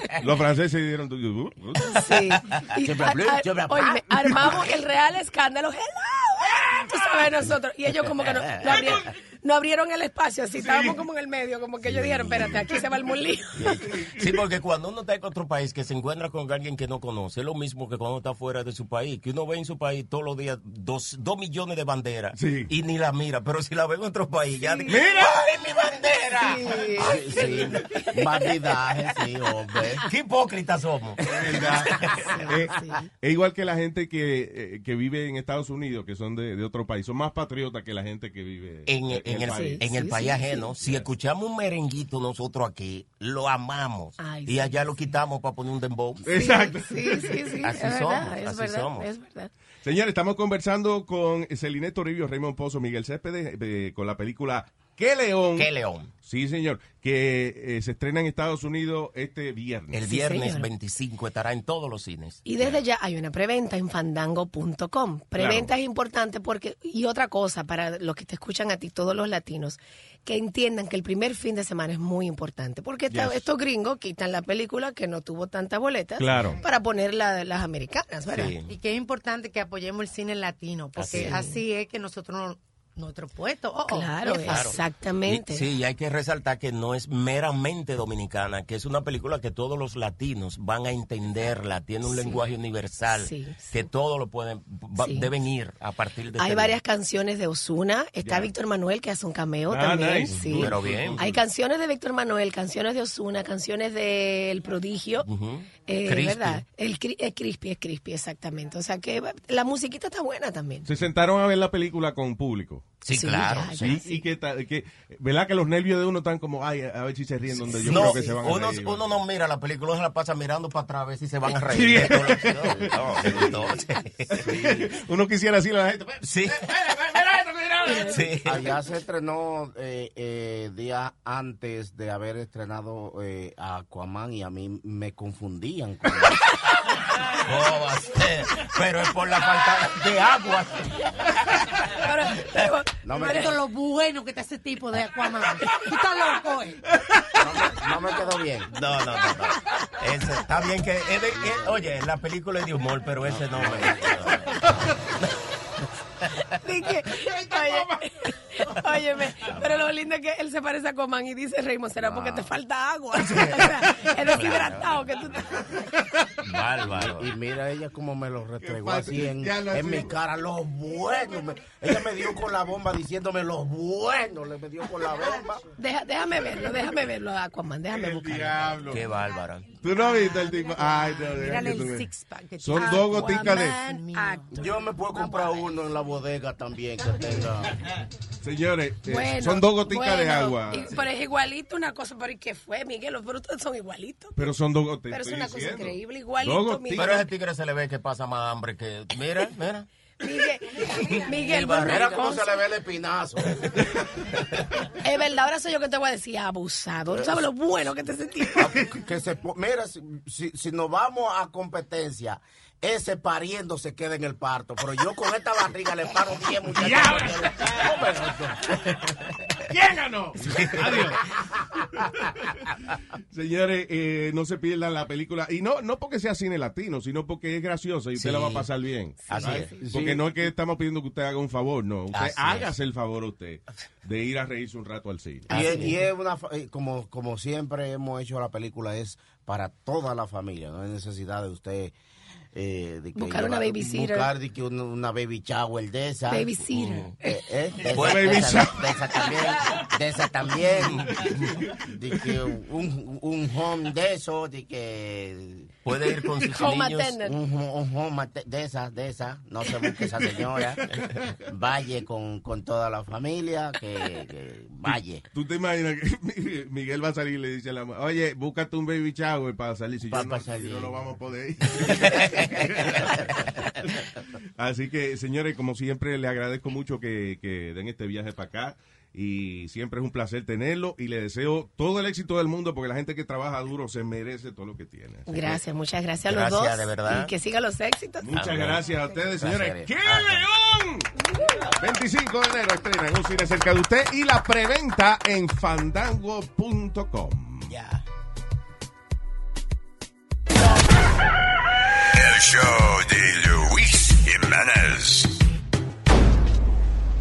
Los franceses dieron Sí. Y oye, armamos el real escándalo. ¡Hello! Tú sabes, nosotros. Y ellos como que no, no abrieron, no abrieron el espacio, así estábamos como en el medio, como que ellos dijeron, espérate, aquí se va el molío. Sí, porque cuando uno está en otro país que se encuentra con alguien que no conoce, es lo mismo que cuando está fuera de su país, que uno ve en su país todos los días dos, dos millones de banderas Sí. y ni la mira, pero si la ve en otro país, ya dice, ¡Mira! ¡ay, mi bandera! Sí, sí, bandidaje, sí, hombre. ¡Qué hipócritas somos! ¿verdad? Eh, sí. Es igual que la gente que, eh, que vive en Estados Unidos, que son de, de otro otro país. Son más patriotas que la gente que vive En, en el, país. en el país ajeno, si escuchamos un merenguito nosotros aquí, lo amamos. Ay, y sí, allá lo quitamos para poner un dembow. Exacto. Sí, sí, sí. Así es somos, verdad, es así verdad, somos. es verdad. Señores, estamos conversando con Celine Toribio, Raymond Pozo, Miguel Céspedes, eh, con la película ¿Qué León? ¡Qué león! Sí, señor. Que eh, se estrena en Estados Unidos este viernes. El Sí, viernes señor. 25 estará en todos los cines. Y desde ya hay una preventa en fandango.com. Preventa es importante porque, y otra cosa para los que te escuchan a ti, todos los latinos, que entiendan que el primer fin de semana es muy importante. Porque esta- Yes. estos gringos quitan la película que no tuvo tanta boleta Claro. para poner la- las americanas, ¿verdad? Sí. Y que es importante que apoyemos el cine latino, porque Así así, es. es que nosotros, no- nuestro puesto. oh, oh, Claro, es fácil. exactamente. Y- sí, y hay que resaltar que no es meramente dominicana, que es una película que todos los latinos van a entenderla, tiene un Sí. lenguaje universal, Sí, que todos lo pueden, va- Sí. deben ir a partir de Hay este varias día. canciones de Osuna. Está Ya. Víctor Manuel que hace un cameo Ah, también. nice. Sí. Pero bien. Hay canciones de Víctor Manuel, canciones de Osuna, canciones de El Prodigio. Ujú. Eh, Crispy. ¿Verdad? El cri- es crispy, es crispy, exactamente. O sea que la musiquita está buena también. Se sentaron a ver la película con público. Sí, Sí, claro. ya, sí. Y, y que, que, ¿verdad que los nervios de uno están como, ay, a ver si se ríen donde yo no, creo que se van a uno, reír. uno no mira la película, uno se la pasa mirando para atrás a ver si se van a Sí. reír. No, no, no, sí. Uno quisiera decirle a la gente, Sí. Sí. Allá se estrenó eh, eh, días antes de haber estrenado eh, a Aquaman y a mí me confundían. con- ¿Cómo va a ser? Pero es por la falta de agua. Pero, No me, Pero lo bueno que está ese tipo de Aquaman. Tú estás loco, eh. no me- no me quedó bien. No, no, no. no. Ese, está bien que. es de- es- oye, la película es de humor, pero ese no me. Dije, oye, óyeme, pero lo lindo es que él se parece a Coman y dice, Raymond, será porque te falta agua. O sea, es deshidratado que tú estás. Bárbaro. Y mira ella como me lo restregó pasa? así en, Ya lo en mi cara, los buenos. Me- ella me dio con la bomba diciéndome los buenos, le me dio con la bomba. Deja- déjame verlo, déjame verlo, Aquaman, déjame buscarlo. diablo. Qué bárbara. Tú no viste el tipo. Ay, no, Mírale el six pack Son dos goticas de. Yo me puedo comprar uno en la bodega también que tenga. Señores, eh, Bueno, son dos goticas de bueno, agua. y- pero es igualito una cosa, pero ¿y qué fue, Miguel? Los productos son igualitos. Pero son dos goticas. Pero es una cosa increíble, igualito. Pero a ese tigre se le ve que pasa más hambre que. Mira, mira. Miguel, Miguel, barrera, cómo se le ve el espinazo. es verdad, ahora soy yo que te voy a decir abusado. ¿Tú sabes lo bueno que te sentí? que se mira si, si, si nos vamos a competencia ese pariendo se queda en el parto pero yo con esta barriga le paro 10 muchachos ¿Quién ganó? Adiós. Señores, eh, no se pierdan la película. Y no, no porque sea cine latino, sino porque es graciosa y usted Sí. la va a pasar bien. Así es. Porque Sí. no es que estamos pidiendo que usted haga un favor, no. Usted Así es. hágase el favor a usted de ir a reírse un rato al cine. y, es, y es una fa- eh, como como siempre hemos hecho la película es para toda la familia no hay necesidad de usted eh, de que Buscar una babysitter. buscar de que una, una baby shower de esa Babysitter. Eh, eh, de, esa, baby de esa- shower. de esa también de esa también de que un, un home de eso de que Puede ir con sus Home niños. un, un home de esa, de esa, no se busque esa señora. Vaya con, con toda la familia, que, que vaya. ¿Tú te imaginas que Miguel va a salir y le dice a la mujer, oye, búscate un baby shower para salir? Si, Pa- yo no, si no, no vamos a poder ir. Así que, señores, como siempre, le agradezco mucho que, que den este viaje para acá. Y siempre es un placer tenerlo. Y le deseo todo el éxito del mundo porque la gente que trabaja duro se merece todo lo que tiene. Así que Gracias, muchas gracias a los Gracias, dos. de verdad. Y que sigan los éxitos. Muchas Amén. gracias a ustedes, señores. ¡Qué león! 25 de enero estrena en un cine cerca de usted y la preventa en fandango.com. Ya. El show de Luis Jiménez.